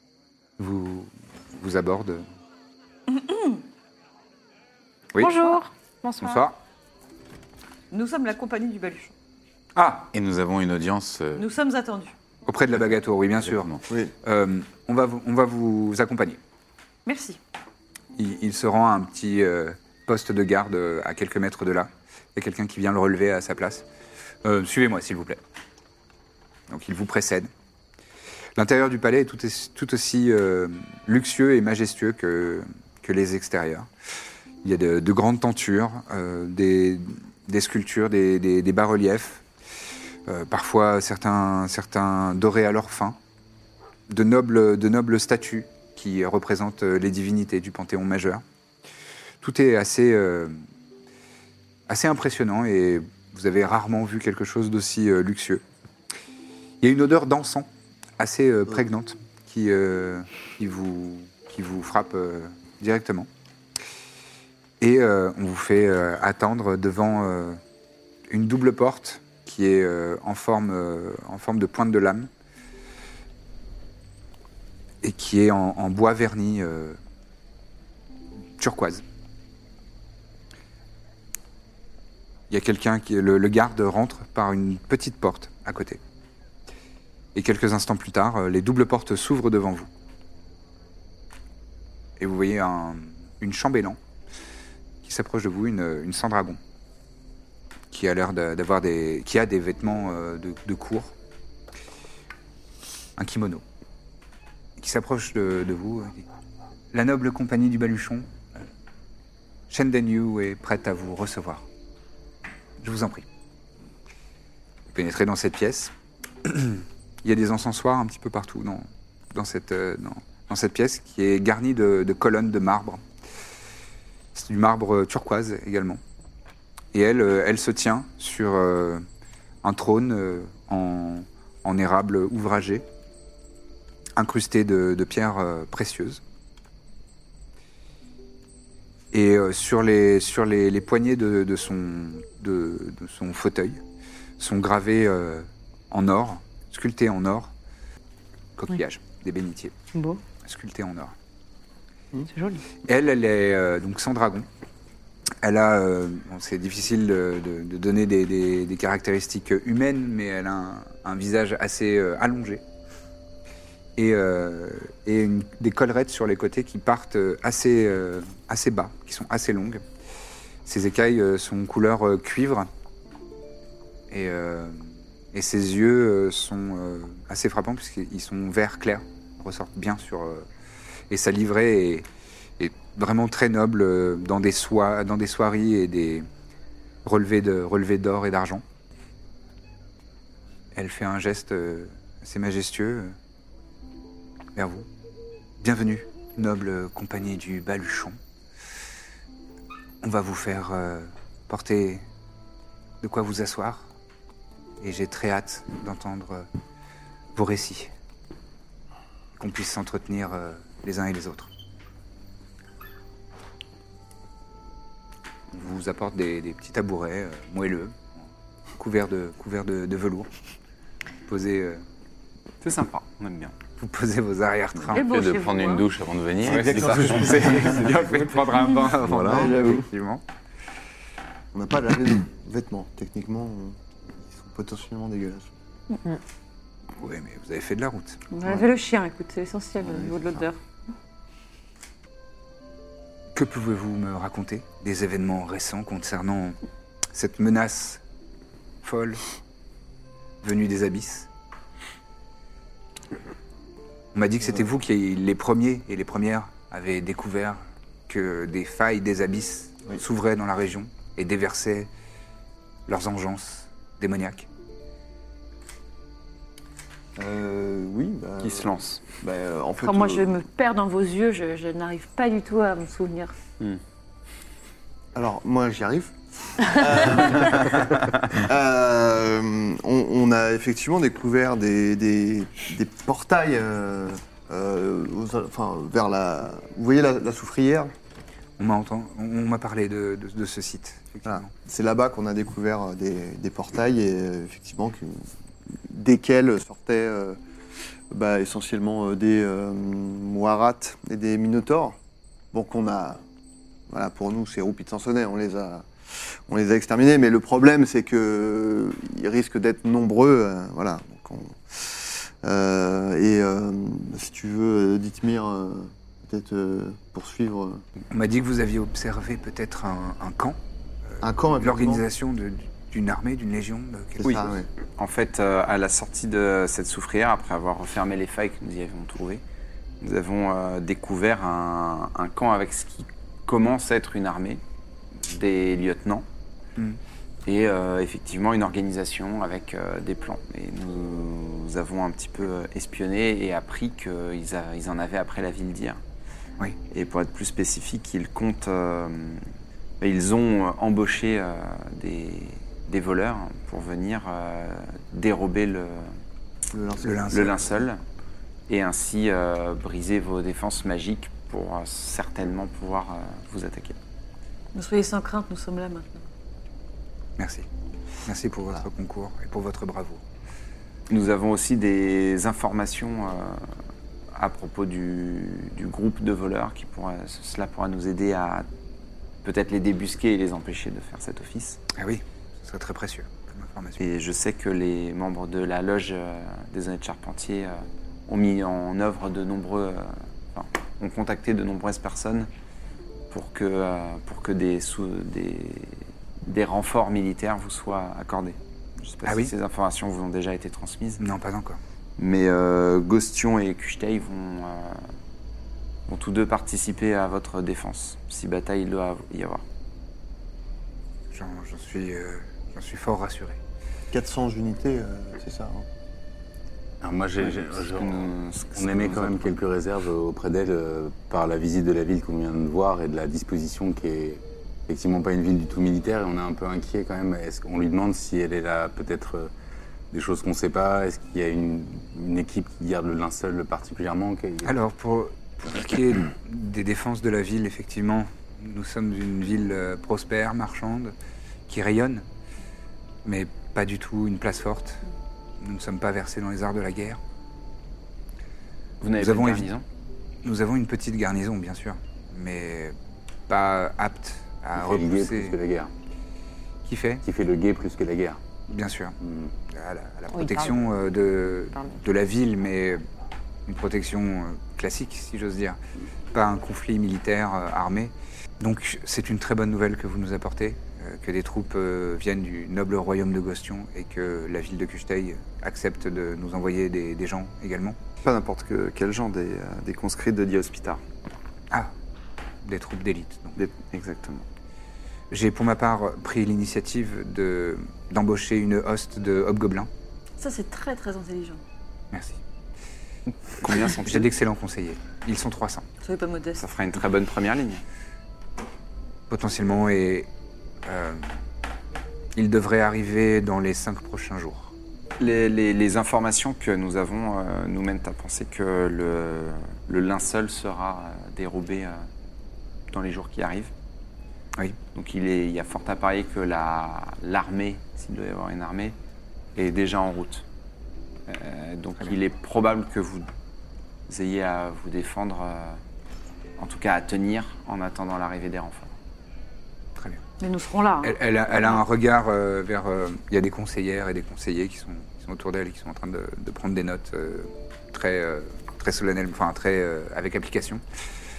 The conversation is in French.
vous, vous aborde. Oui. Bonjour. Bonsoir. Bonsoir. Nous sommes la compagnie du baluchon. Ah, Et nous avons une audience. euh, Nous sommes attendus. auprès de la Bagatour, oui, bien sûr. Exactement. Oui. Euh, on, va, vous- on va vous accompagner. Merci. Il, il se rend à un petit euh, poste de garde euh, à quelques mètres de là. Il y a quelqu'un qui vient le relever à sa place. Euh, Suivez-moi, s'il vous plaît. Donc il vous précède. L'intérieur du palais est tout, es- tout aussi euh, luxueux et majestueux que, que les extérieurs. Il y a de, de grandes tentures, euh, des, des sculptures, des, des- des bas-reliefs, euh, parfois certains, certains dorés à leur fin, de nobles, de nobles statues qui représentent euh, les divinités du Panthéon majeur. Tout est assez, euh, assez impressionnant et vous avez rarement vu quelque chose d'aussi euh, luxueux. Il y a une odeur d'encens assez euh, prégnante qui, euh, qui, vous, qui vous frappe euh, directement. Et euh, on vous fait euh, attendre devant euh, une double porte qui est euh, en, forme, euh, en forme de pointe de lame et qui est en, en bois verni euh, turquoise. Il y a quelqu'un qui le, le garde rentre par une petite porte à côté. Et quelques instants plus tard, euh, les doubles portes s'ouvrent devant vous. Et vous voyez un- une chambellan qui s'approche de vous, une, une sandragon, qui a l'air d'a- d'avoir des, qui a des vêtements euh, de, de cour, un kimono qui s'approche de, de vous. euh, dit, La noble compagnie du Baluchon, euh, Shenden Yu est prête à vous recevoir. Je vous en prie. Vous pénétrez dans cette pièce. Il y a des encensoirs un petit peu partout dans, dans, cette, euh, dans, dans cette pièce qui est garnie de, de colonnes de marbre. C'est du marbre euh, turquoise également. Et elle, euh, elle se tient sur euh, un trône euh, en, en érable ouvragé incrusté de, de pierres euh, précieuses. Et euh, sur les, sur les, les poignées de, de son, de, de son fauteuil sont gravés euh, en or, sculptés en or, coquillages, des bénitiers, Beau. sculptés en or. C'est joli. Elle, elle est euh, donc sans dragon. Elle a, euh, bon, c'est difficile de, de- de donner des, des- des caractéristiques humaines, mais elle a un, un visage assez euh, allongé et, euh, et une- des collerettes sur les côtés qui partent euh, assez, euh, assez bas, qui sont assez longues. Ses écailles euh, sont couleur euh, cuivre et, euh, et ses yeux euh, sont euh, assez frappants puisqu'ils sont vert clair, ressortent bien sur euh, et sa livrée est, est vraiment très nobles, euh, dans des, soies, dans des soieries et des relevés de- relevés d'or et d'argent. Elle fait un geste euh, assez majestueux euh, vers vous. Bienvenue, noble compagnie du Baluchon. On va vous faire euh, porter de quoi vous asseoir et j'ai très hâte d'entendre euh, vos récits, qu'on puisse s'entretenir euh, les uns et les autres. On vous apporte des, des petits tabourets euh, moelleux, couverts de, couverts de, de velours. Posez, euh, C'est sympa, on aime bien. vous posez vos arrière-trains. Et beau Fait chez de vous, prendre hein. une douche avant de venir. Ouais, c'est ça. ce que je pensais. C'est bien que vous prendre un bain avant. Voilà, d'aller, j'avoue. effectivement. On n'a pas lavé nos vêtements. Techniquement, on- ils sont potentiellement dégueulasses. Oui, mais vous avez fait de la route. On a lavé le chien, écoute, c'est l'essentiel au niveau de l'odeur. Que pouvez-vous me raconter des événements récents concernant cette menace folle venue des abysses On m'a dit que c'était vous qui, les premiers et les premières, avez découvert que des failles des abysses Oui. s'ouvraient dans la région et déversaient leurs engeances démoniaques. Euh, oui, bah. Qui se lance. bah, euh, en fait, Quand moi euh, je me perds dans vos yeux, je, je n'arrive pas du tout à me souvenir. Alors, moi, j'y arrive. Euh, euh, on, on a effectivement découvert des, des- des portails euh, euh, aux- enfin, vers la. Vous voyez la, la soufrière On m'a entendu, on, on m'a parlé de, de- de ce site. Voilà. effectivement. C'est là-bas qu'on a découvert euh, des, des portails et euh, effectivement que- desquels sortaient euh, bah, essentiellement euh, des euh, moirats et des minotaures. Donc on a, voilà, pour nous c'est roupies de Sansonnet, on les a, on les a exterminés. Mais le problème c'est que ils risquent d'être nombreux, euh, voilà. Donc on- euh, et euh, si tu veux, euh, Dithmir, euh, peut-être euh, poursuivre euh, On m'a dit que vous aviez observé peut-être un- un camp un camp. L'organisation de- d'une armée, d'une légion de quelque Oui. chose. Ça, ouais. En fait, euh, à la sortie de cette soufrière, après avoir refermé les failles que nous y avions trouvées, nous avons euh, découvert un, un camp avec ce qui commence à être une armée, des lieutenants, Mm. et euh, effectivement une organisation avec euh, des plans. Et nous, avons un petit peu euh, espionné et appris qu'ils a- ils en avaient après la ville d'Ir. Oui. Et pour être plus spécifique, ils comptent. euh, ils ont euh, embauché euh, des, des voleurs pour venir euh, dérober le, Le linceul. Le linceul. le linceul et ainsi euh, briser vos défenses magiques pour euh, certainement pouvoir euh, vous attaquer. Ne soyez sans crainte, nous sommes là maintenant. Merci. Merci pour votre concours et pour votre bravoure. Nous avons aussi des informations euh, à propos du, du groupe de voleurs qui pourra, cela pourra nous aider à peut-être les débusquer et les empêcher de faire cet office. Ah oui, ce serait très précieux comme information. Et je sais que les membres de la loge euh, des honnêtes charpentiers euh, ont mis en œuvre de nombreux, euh, enfin, ont contacté de nombreuses personnes pour que, euh, pour que des, sous- des, des renforts militaires vous soient accordés. Je ne sais pas Ah si oui ces informations vous ont déjà été transmises, Non, pas encore. mais euh, Gostion et Kuchtei vont, euh, vont tous deux participer à votre défense, si bataille il doit y avoir. J'en j'en suis, euh, j'en suis fort rassuré. 400 unités, euh, c'est ça. hein. Alors Ah, moi, j'ai- j'ai- Ce que je- nous- ce que- ce on que émet nous quand même apprend. quelques réserves auprès d'elle euh, par la visite de la ville qu'on vient de voir et de la disposition qui est effectivement pas une ville du tout militaire et on est un peu inquiet quand même. Est-ce qu'on lui demande si elle est là peut-être euh, des choses qu'on ne sait pas Est-ce qu'il y a une, une équipe qui garde le linceul particulièrement Qu'il y a- Alors, pour, pour ce qui est des défenses de la ville, effectivement, nous sommes une ville euh, prospère, marchande, qui rayonne, mais pas du tout une place forte. Nous ne sommes pas versés dans les arts de la guerre. Vous n'avez Nous pas de avons évi- garnison Nous avons une petite garnison, bien sûr, mais pas apte à qui fait le guet repousser. plus que la guerre Qui fait Qui fait le guet plus que la guerre Bien sûr. Hmm. à la, à la Oui, protection euh, de, Pardon. de la ville, mais euh, une protection euh, classique, si j'ose dire. Pas un conflit militaire euh, armé. Donc c'est une très bonne nouvelle que vous nous apportez, euh, que des troupes euh, viennent du noble royaume de Gostion et que la ville de Custeil accepte de nous envoyer des, des gens également. euh, Pas n'importe quel genre, des, conscrits de Diospitar. Ah, des troupes d'élite. donc. Des- Exactement. J'ai pour ma part pris l'initiative de- d'embaucher une hoste de hobgoblins. Ça, c'est très très intelligent. Merci. Combien sont J'ai d'excellents conseillers. Ils sont 300. Soyez pas modeste. Ça fera une très bonne première ligne. potentiellement et euh, il devrait arriver dans les cinq prochains jours. Les, les- les informations que nous avons euh, nous mènent à penser que le, le linceul sera euh, dérobé euh, dans les jours qui arrivent. Oui. Donc il, est, il y a fort à parier que la- l'armée, s'il doit y avoir une armée, est déjà en route. Euh, donc Très bien. il est probable que vous ayez à vous défendre, euh, en tout cas à tenir, en attendant l'arrivée des renforts. Très bien. Mais nous serons là. hein. Elle, elle a, elle a un regard euh, vers. euh, il y a des conseillères et des conseillers qui sont, qui sont autour d'elle et qui sont en train de, de prendre des notes euh, très, euh, très solennelles, enfin très euh, avec application.